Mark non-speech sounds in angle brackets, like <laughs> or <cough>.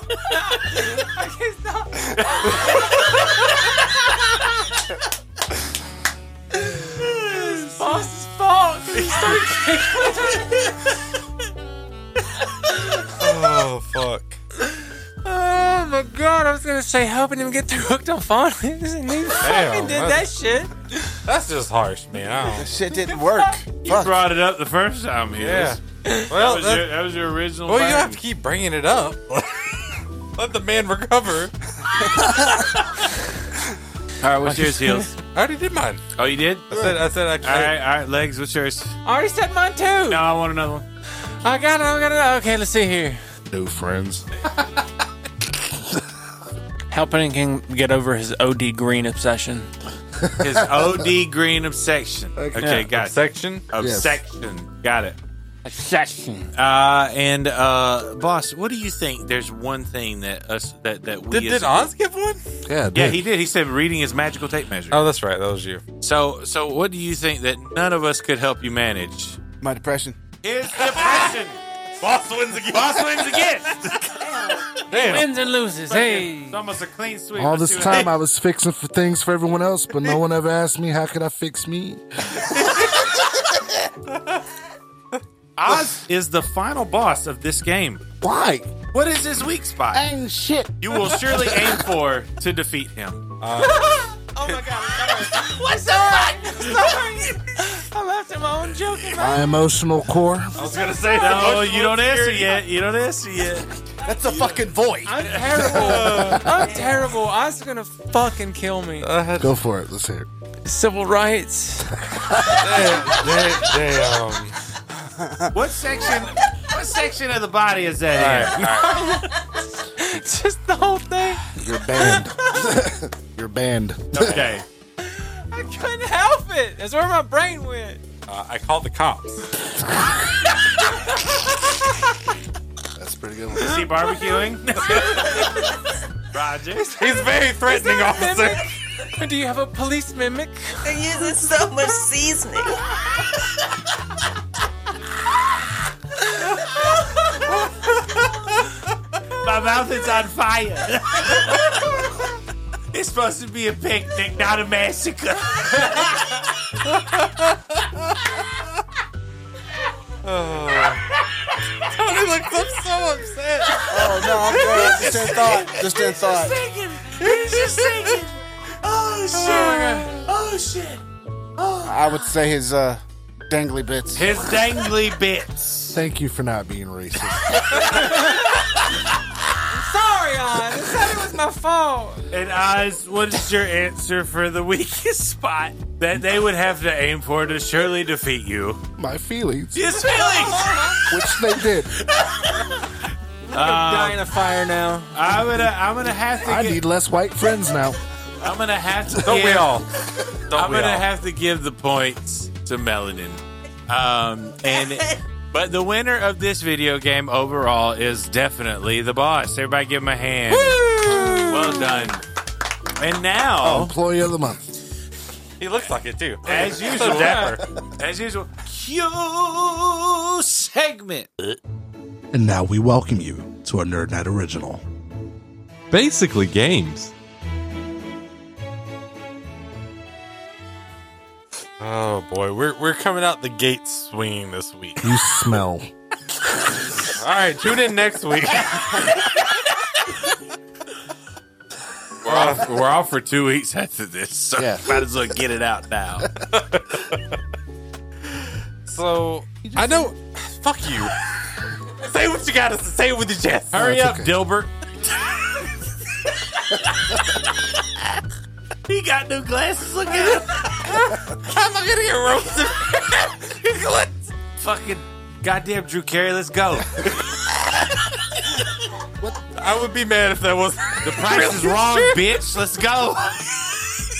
Boss's fault. He started Oh fuck. Oh my god, I was gonna say helping him get through hooked on phonics and <laughs> he fucking did that that's- shit. That's just harsh, man. I don't. Shit didn't work. You Fuck. brought it up the first time here. Yeah. That Well, was, that- your, that was your original. well, you plan. have to keep bringing it <laughs> up. Let the man recover. All right, what's yours, heels? I already did mine. Oh, you did? I said. I said. I All can't. right, all right, legs. What's yours? I already said mine too. No, I want another one. I got it, I got it. Okay, let's see here. New friends. Helping him get over his OD green obsession. His OD green obsession. Okay, got it. Section. Obsession. Got it. Obsession. Uh, and uh, boss, what do you think? There's one thing that us that that we Did, as did a- Oz give one? Yeah, Yeah, dude. he did. He said reading his magical tape measure. Oh, that's right. That was you. So, so what do you think that none of us could help you manage? My depression. Here's depression. Boss wins again. boss wins again. Damn. Wins and loses. Hey. It's almost a clean sweep. All <laughs> Let's this see what- time I was fixing for things for everyone else, but no one ever asked me how could I fix me. Oz is the final boss of this game. Why? What is his weak spot? Ain't shit. You will surely aim for to defeat him. <laughs> I'm laughing at my own joke. My emotional core. I was gonna say that. No, you don't answer yet. You don't answer yet. That's a fucking void. I'm terrible. I'm terrible. Oz is gonna fucking kill me. Go for it. Let's hear it. Uh, Civil rights. Damn. What section? What section of the body is that in? It's <laughs> just the whole thing. You're banned. <laughs> You're banned. Okay. I couldn't help it. That's where my brain went. Uh, I called the cops. That's a pretty good one. Is he barbecuing? <laughs> Roger. He's very threatening, officer. Mimic? Do you have a police mimic? They're using so much seasoning. My mouth is on fire. <laughs> It's supposed to be a picnic, not a massacre. Tony looks. I'm so upset. Oh no, I'm good. <laughs> Just in thought. Just in thought. He's just singing. Oh shit! Oh shit! I would say his uh, dangly bits. His dangly bits. Thank you for not being racist. <laughs> Sorry, Oz. I said it was my fault. And Oz, what is your answer for the weakest <laughs> spot that they would have to aim for to surely defeat you? My feelings, His feelings. which they did. I'm dying of fire now. I'm gonna, I'm gonna have to. I get, need less white friends now. I'm gonna have to. Don't we give- all? Don't I'm we gonna all? have to give the points to Melanin. Um, <laughs> and but the winner of this video game overall is definitely the boss. Everybody, give him a hand. Well done. And Oh. now, Employee of the month. He looks like it too. <laughs> as So usual, dapper. as usual, Q segment. And now we welcome you to a Nerd Night original. Basically, games. Oh boy, we're we're coming out the gate swinging this week. You smell. All right, tune in next week. We're off, we're off for two weeks after this, so Yeah. might as well get it out now. <laughs> So I know. Fuck you. say what you got to say. It with your chest. Hurry it's up, okay. <laughs> Dilbert. he got new glasses. Look at him. I'm not gonna get roasted. <laughs> Fucking goddamn Drew Carey. Let's go. I would be mad if that was. <laughs> The price is wrong, bitch. Let's go.